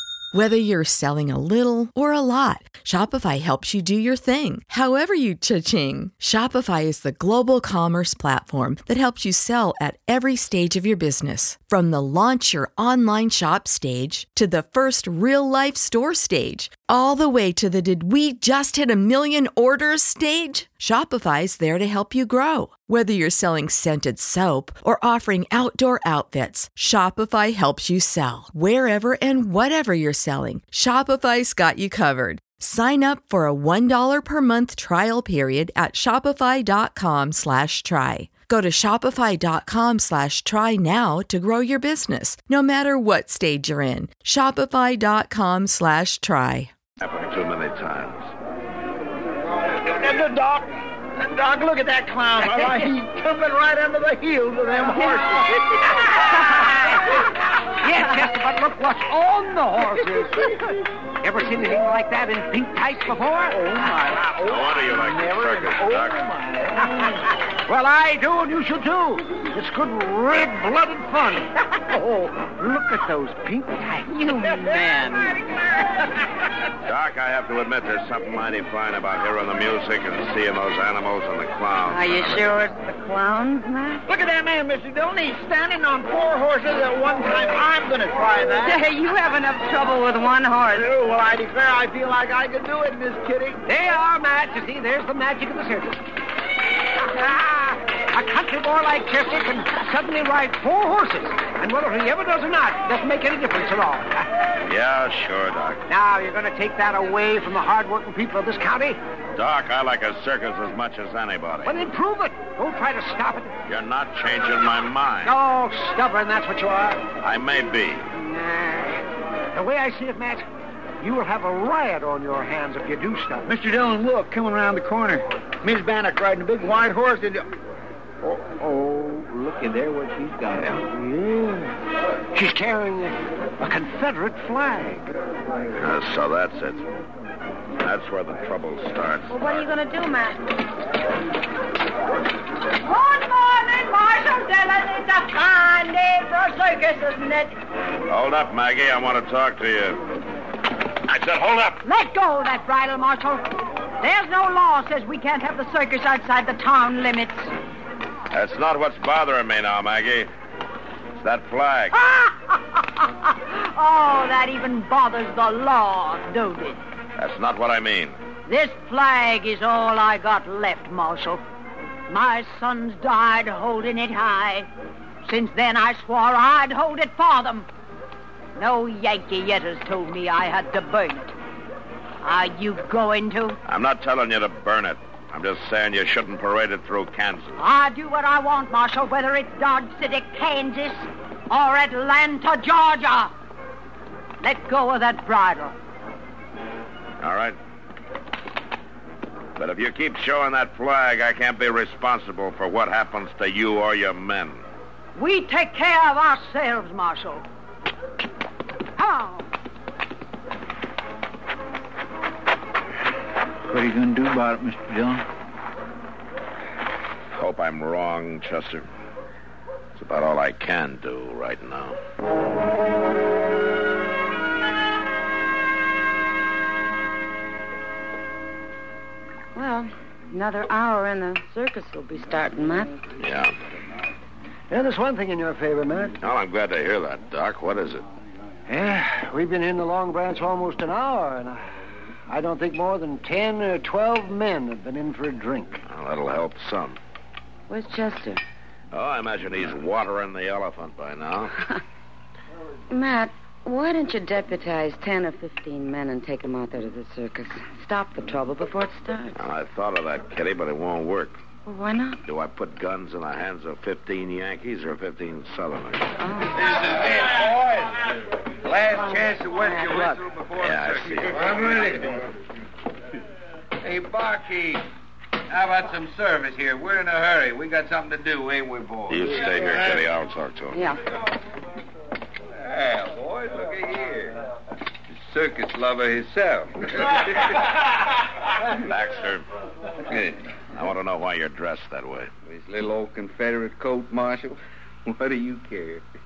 Whether you're selling a little or a lot, Shopify helps you do your thing, however you cha-ching. Shopify is the global commerce platform that helps you sell at every stage of your business. From the launch your online shop stage to the first real life store stage, all the way to the did we just hit a million orders stage. Shopify's there to help you grow. Whether you're selling scented soap or offering outdoor outfits, Shopify helps you sell. Wherever and whatever you're selling, Shopify's got you covered. Sign up for a $1 per month trial period at shopify.com slash try. Go to shopify.com slash try now to grow your business, no matter what stage you're in. Shopify.com slash try. Happened too many times. The doc, the doc, look at that clown. All right, he's tumbling right under the heels of them horses. yes, Chester, but look what's on the horses. Ever seen anything like that in pink tights before? Oh, my. No wonder you like the circus, Doc. Well, I do, and you should too. It's good red-blooded fun. oh, look at those pink tights. You man. Doc, I have to admit there's something mighty fine about hearing the music and seeing those animals and the clowns. Are you sure it's the clowns, Matt? Look at that man, Mr. Dillon. He's standing on four horses at one time. I'm going to try that. Hey, you have enough trouble with one horse. Oh, well, I declare I feel like I could do it, Miss Kitty. They are, Matt. You see, there's the magic of the circus. Ah, a country boy like Chester can suddenly ride four horses. And whether he ever does or not doesn't make any difference at all. Yeah, sure, Doc. Now, you're going to take that away from the hard-working people of this county? Doc, I like a circus as much as anybody. Well, then prove it. Don't try to stop it. You're not changing my mind. Oh, stubborn, that's what you are. I may be. Nah. The way I see it, Matt, you will have a riot on your hands if you do stop. Mr. Dillon, look, coming around the corner. Miss Bannock riding a big white horse. And... Look at there what she's got. Yeah. She's carrying a, a Confederate flag. Uh, so that's it. That's where the trouble starts. Well, what are you going to do, Matt? Good morning, Marshal Dillon. It's a fine day for a circus, isn't it? Hold up, Maggie. I want to talk to you. I said, hold up. Let go of that bridle, Marshal. There's no law says we can't have the circus outside the town limits. That's not what's bothering me now, Maggie. It's that flag. oh, that even bothers the law, don't it? That's not what I mean. This flag is all I got left, Marshal. My sons died holding it high. Since then, I swore I'd hold it for them. No Yankee yet has told me I had to burn it. Are you going to? I'm not telling you to burn it. I'm just saying you shouldn't parade it through Kansas. I do what I want, Marshal, whether it's Dodge City, Kansas, or Atlanta, Georgia. Let go of that bridle. All right. But if you keep showing that flag, I can't be responsible for what happens to you or your men. We take care of ourselves, Marshal. How? What are you going to do about it, Mr. Dillon? Hope I'm wrong, Chester. It's about all I can do right now. Well, another hour and the circus will be starting, Matt. Yeah. Yeah, there's one thing in your favor, Matt. Well, I'm glad to hear that, Doc. What is it? Yeah, we've been in the Long Branch almost an hour, and I, I don't think more than 10 or 12 men have been in for a drink. Well, that'll help some. Where's Chester? Oh, I imagine he's watering the elephant by now. Matt, why don't you deputize 10 or 15 men and take them out there to the circus? Stop the trouble before it starts. Well, I thought of that, Kitty, but it won't work. Well, why not? Do I put guns in the hands of 15 Yankees or 15 Southerners? Oh. Last chance to wet your whistle before Yeah, I see. circus. I'm ready. Hey, barkeep, how about some service here? We're in a hurry. We got something to do, ain't we, boys? You stay here, Kitty. I'll talk to him. Yeah. Yeah, boys, look at here. The circus lover himself. Baxter, Good. I want to know why you're dressed that way. This little old Confederate coat, Marshal. What do you care?